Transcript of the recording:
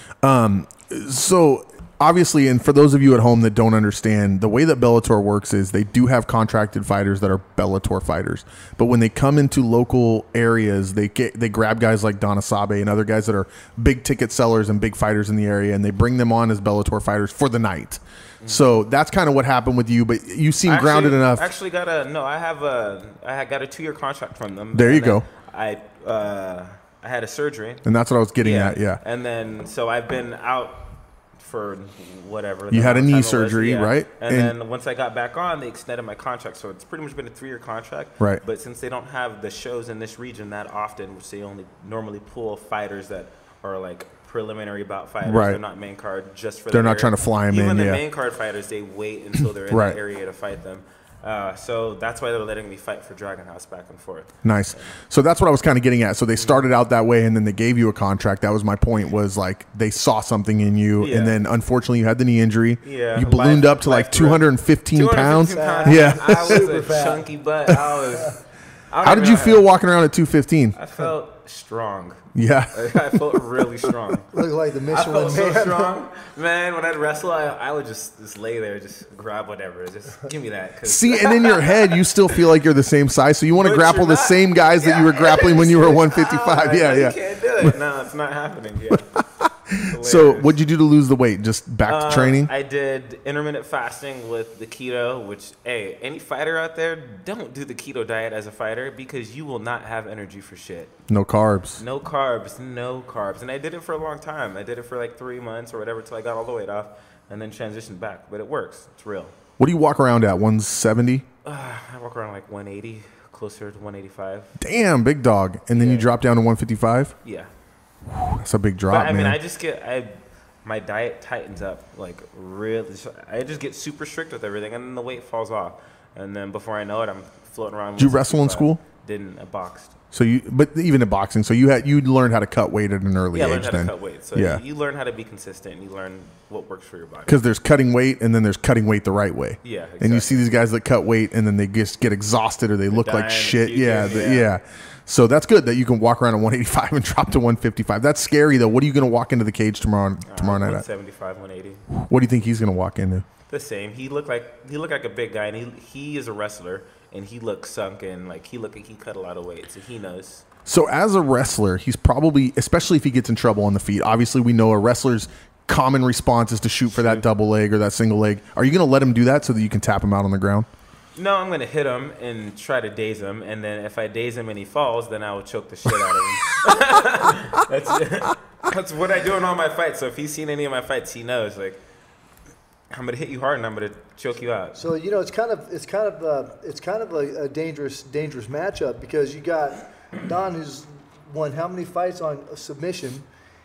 Um, so obviously, and for those of you at home that don't understand, the way that Bellator works is they do have contracted fighters that are Bellator fighters, but when they come into local areas, they get they grab guys like Don Asabe and other guys that are big ticket sellers and big fighters in the area, and they bring them on as Bellator fighters for the night. So that's kind of what happened with you, but you seem Mm. Actually- grounded enough. Actually, got a no. I have a I had- got a two year contract from them. There you and then go. I uh, I had a surgery. and that's what I was getting at. Yeah. And then so I've been out for whatever. You the had a amount of knee time it was, surgery, right? And, And- then once I got back on, they extended my contract, so it's pretty much been a three-year contract. Right. But since they don't have the shows in this region that often, which they only normally pull fighters that are like preliminary bout fighters, Right. they're not main card just for. They're the not area. trying to fly 'em Even in, the yeah. main card fighters, they wait until they're in Right. the area to fight them. Uh, so that's why they're letting me fight for Dragon House back and forth. Nice. So that's what I was kind of getting at. So they started out that way, and then they gave you a contract. That was my point. Was like they saw something in you, Yeah. and then unfortunately you had the knee injury. Yeah, You ballooned life- up to life like threw- 215 pounds. 215 Yeah. I was Super a fat. chunky butt. I was. I don't How did even you know feel walking around at 215? I felt strong. Yeah. Like, I felt really strong. Look like the I Michelin felt so Man. strong, man. When I'd wrestle, I, I would just just lay there, just grab whatever, just give me that. 'cause- See, and in your head, you still feel like you're the same size, so you want to But grapple you're the not. same guys that you were Yeah. grappling when you were It's just, 155. oh, Yeah, man, yeah. You can't do it. No, it's not happening. Yeah. So Hilarious. what'd you do to lose the weight? Just back Uh, to training. I did intermittent fasting with the keto, which hey, any fighter out there, don't do the keto diet as a fighter because you will not have energy for shit. No carbs. No carbs, no carbs. And I did it for a long time. I did it for like three months or whatever till I got all the weight off and then transitioned back. But it works. It's real. What do you walk around at? 170. Uh, I walk around like 180, closer to 185. Damn, big dog. And then you Yeah. drop down to 155. Yeah. That's a big drop, But I man. mean, I just get, I, my diet tightens up like really. I just get super strict with everything and then the weight falls off. And then before I know it, I'm floating around. Did you wrestle in 165. school? Didn't. I boxed. So you, but even in boxing, so you had you learned how to cut weight at an early Yeah, I age learned how then, to cut weight. So Yeah. you, you learn how to be consistent. You learn what works for your body. because there's cutting weight and then there's cutting weight the right way. Yeah, and you exactly. see these guys that cut weight and then they just get exhausted or they look dying, like shit. puking, Yeah, the- yeah, yeah. So that's good that you can walk around at 185 and drop to 155. That's scary though. What are you going to walk into the cage tomorrow tomorrow night? At? 175, 180. What do you think he's going to walk into? The same. He looked like he looked like a big guy, and he he is a wrestler, and he looked sunken. Like he looked like he cut a lot of weight, so he knows. So as a wrestler, he's probably, especially if he gets in trouble on the feet. Obviously, we know a wrestler's common response is to shoot for that double leg or that single leg. Are you going to let him do that so that you can tap him out on the ground? No, I'm gonna hit him and try to daze him, and then if I daze him and he falls, then I will choke the shit out of him. that's that's what I do in all my fights. So if he's seen any of my fights, he knows. Like I'm gonna hit you hard, and I'm gonna choke you out. So you know, it's kind of it's kind of uh, it's kind of a, a dangerous dangerous matchup because you got Don who's won how many fights on submission,